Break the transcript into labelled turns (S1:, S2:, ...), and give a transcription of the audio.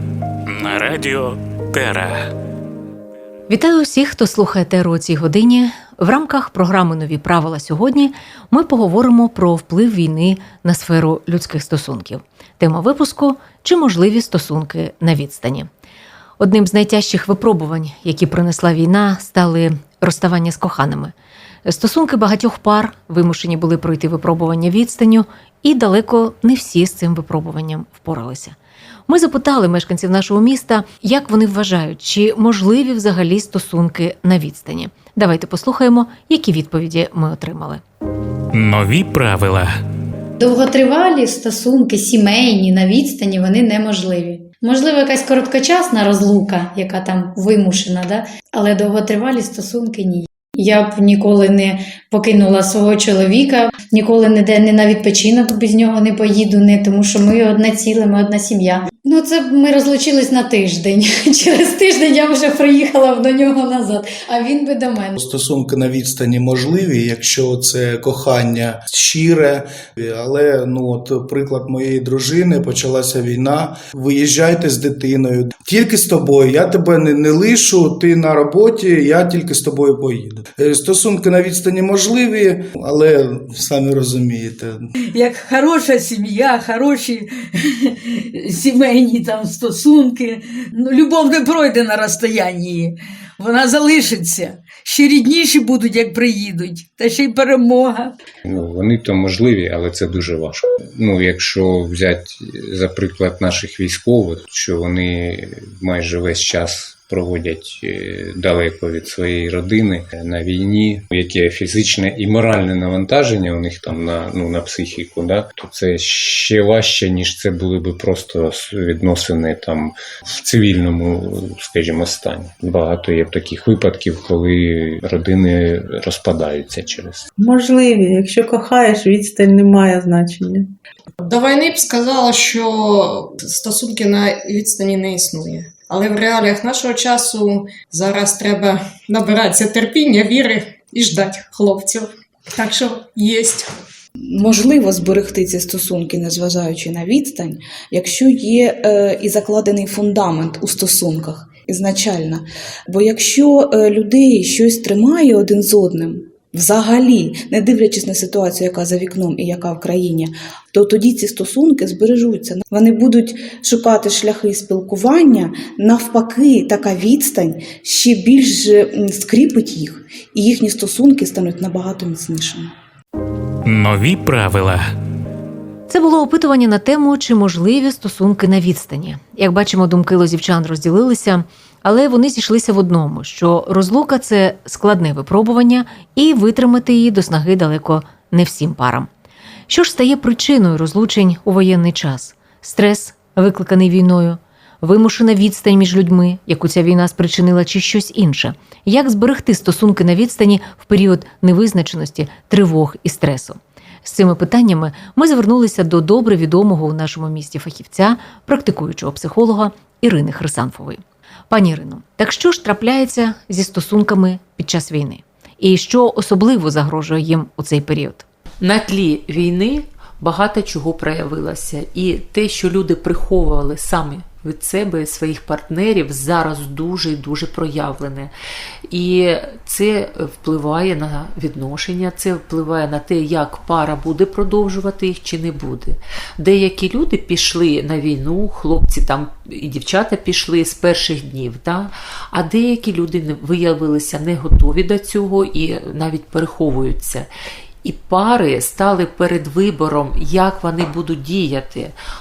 S1: на радіо Тера.
S2: Вітаю усіх, хто слухає Теру у цій годині. В рамках програми Нові правила сьогодні ми поговоримо про вплив війни на сферу людських стосунків. Тема випуску чи можливі стосунки на відстані. Одним з найтяжчих випробувань, які принесла війна, стали розставання з коханими. Стосунки багатьох пар вимушені були пройти випробування відстанню, і далеко не всі з цим випробуванням впоралися. Ми запитали мешканців нашого міста, як вони вважають, чи можливі взагалі стосунки на відстані. Давайте послухаємо, які відповіді ми отримали.
S1: Нові правила
S3: Довготривалі стосунки, сімейні на відстані, вони неможливі. Можливо, якась короткочасна розлука, яка там вимушена, да? але довготривалі стосунки ні. Я б ніколи не покинула свого чоловіка, ніколи ніде не на відпочинок без нього не поїду, не тому що ми одне ціле, ми одна сім'я. Ну, це б ми розлучились на тиждень. Через тиждень я вже приїхала до нього назад, а він би до мене.
S4: Стосунки на відстані можливі, якщо це кохання щире. Але ну от приклад моєї дружини почалася війна. Виїжджайте з дитиною. Тільки з тобою. Я тебе не, не лишу. Ти на роботі, я тільки з тобою поїду. Е, Стосунки на відстані можливі, але самі розумієте,
S5: як хороша сім'я, хороші сімейні там стосунки. Ну, любов не пройде на розстоянні, вона залишиться. Ще рідніші будуть, як приїдуть, та ще й перемога.
S6: Ну, вони то можливі, але це дуже важко. Ну, якщо взяти за приклад наших військових, що вони майже весь час проводять е, далеко від своєї родини на війні, яке фізичне і моральне навантаження у них там на, ну, на психіку, да, то це ще важче, ніж це були би просто відносини там в цивільному, скажімо, стані. Багато є таких випадків, коли родини розпадаються через
S7: Можливі, якщо кохаєш, відстань не має значення.
S8: До війни б сказала, що стосунки на відстані не існує. Але в реаліях нашого часу зараз треба набиратися терпіння, віри і ждати хлопців. Так що єсть.
S9: Можливо зберегти ці стосунки, незважаючи на відстань, якщо є е, і закладений фундамент у стосунках ізначально. Бо якщо е, людей щось тримає один з одним, взагалі, не дивлячись на ситуацію, яка за вікном і яка в країні, то тоді ці стосунки збережуться. Вони будуть шукати шляхи спілкування. Навпаки, така відстань ще більш скріпить їх, і їхні стосунки стануть набагато міцнішими.
S1: Нові правила
S2: Це було опитування на тему, чи можливі стосунки на відстані. Як бачимо, думки лозівчан розділилися, але вони зійшлися в одному: що розлука це складне випробування, і витримати її до снаги далеко не всім парам. Що ж стає причиною розлучень у воєнний час? Стрес, викликаний війною, вимушена відстань між людьми, яку ця війна спричинила, чи щось інше. Як зберегти стосунки на відстані в період невизначеності, тривог і стресу? З цими питаннями ми звернулися до добре відомого у нашому місті фахівця, практикуючого психолога Ірини Хрисанфової. Пані Ірино, так що ж трапляється зі стосунками під час війни? І що особливо загрожує їм у цей період?
S10: на тлі війни багато чого проявилося. І те, що люди приховували самі від себе, своїх партнерів, зараз дуже і дуже проявлене. І це впливає на відношення, це впливає на те, як пара буде продовжувати їх чи не буде. Деякі люди пішли на війну, хлопці там і дівчата пішли з перших днів, да? а деякі люди виявилися не готові до цього і навіть переховуються. І пари стали перед вибором, як вони будуть діяти.